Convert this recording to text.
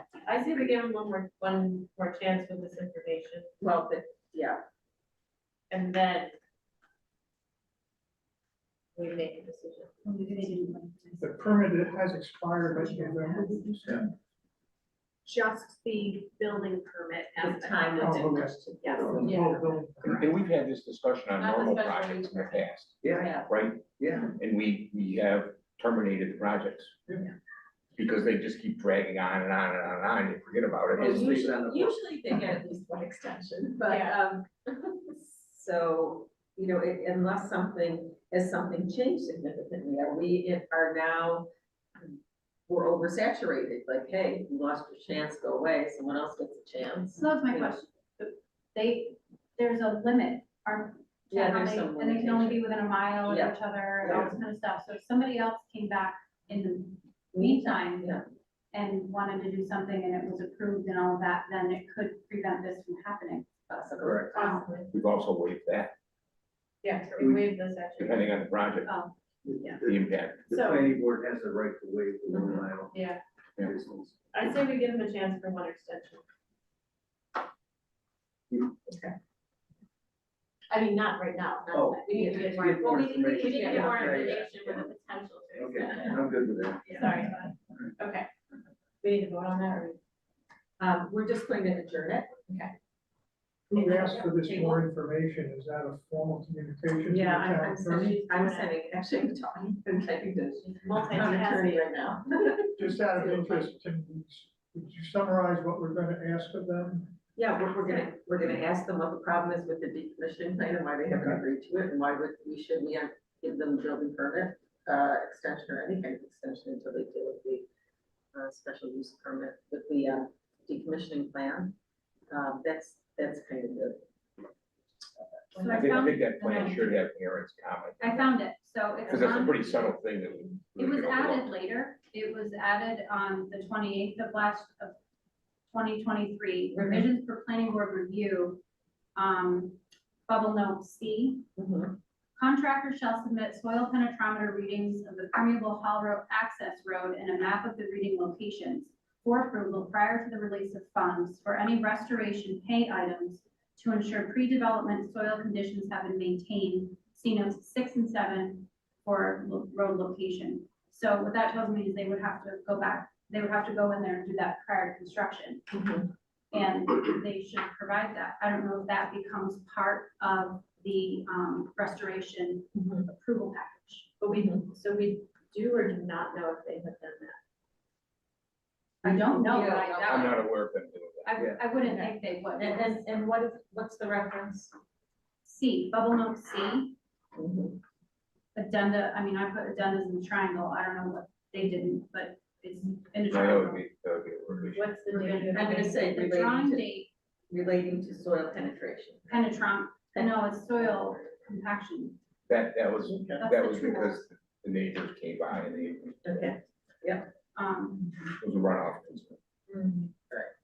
I say we give them one more, one more chance with this information Well, but, yeah, and then we make a decision. The permit has expired, but November, did you say? Just the building permit The at the time time of limit. it. Oh, okay. Yes. Oh, Yeah. building permit. And we've had this discussion on Not the normal special projects in the past, yeah, yeah, right? yeah. And we, we have terminated projects. Yeah. Because they just keep dragging on and on and on and on, you forget about it. It's It's- based on the- usually they get at least one extension, but, um, so, you know, it- unless something, has something changed significantly, are we, in- are now, we're oversaturated, like, hey, you lost your chance, go away, someone else gets a chance. So that's my question. They, there's a limit, aren't, to Yeah, how there's many- some and they can only be within a mile of Yeah. each other and all this kind of stuff. So if somebody else came back in the meantime Yeah. and wanted to do something and it was approved and all of that, then it could prevent this from happening. Possible. Correct. Um, We've also waived that, Oh, Yeah, so we waive this actually. depending on the project, oh, Yeah. the impact. The So- planning board has the right to waive the one mile Yeah, distance. I say we give them a chance for one extension. I mean, not right now, not Oh. that, we need to get more. Well, we need- we We need to get get more more information with the potential to Okay, extend it. I'm good with that. Sorry, but, okay. We need to vote on that, or? Um, we're just going to adjourn it. Who asked for this more information? Is that a formal communication to the Yeah, I'm, town I'm attorney? sending, Um, I'm sending, actually, I'm talking, I'm typing this. I'm an attorney Multitasking. right now. Just out of interest, can, you s- would you summarize what we're gonna ask of them? Yeah, we're, we're gonna, we're gonna ask them what the problem is with the decommissioning plan and why they haven't agreed to it, and why would, we shouldn't yet give them building permit, uh, extension or any kind of extension until they deal with the, uh, special use permit with the, uh, decommissioning plan. Um, that's, that's kind of the, so I I think, I found, think that plan should have Aaron's comment, I found it, so it's. because that's a on- pretty subtle thing that we. It we was can added overlook. later, it was added on the twenty-eighth of last, of twenty twenty-three, Mhm. revisions for planning board review. Um, bubble note C, Mhm. contractor shall submit soil penetrometer readings of the permeable hollow road access road and a map of the reading locations for approval prior to the release of funds for any restoration pay items to ensure pre-development soil conditions have been maintained, see notes six and seven for lo- road location. So what that tells me is they would have to go back, they would have to go in there and do that prior to construction. And they should provide that. I don't know if that becomes part of the um, restoration Mhm. approval package. But we, so we do or do not know if they have done that. I don't know, but Yeah, I, I'm not aware of them doing that. Yeah. I, I wouldn't think they would. And, and, and what is, what's the reference? C, bubble note C, Mhm. addenda, I mean, I put addendas in the triangle. I don't know what they didn't, but it's in the No, That would triangle. be, that would be a revision. What's the date? I'm gonna say The relating drawing to, date relating to soil penetration. penetrum, no, it's soil compaction. That, that was, That's that the was true because the neighbors came by and they, Okay. Um, it was a runoff.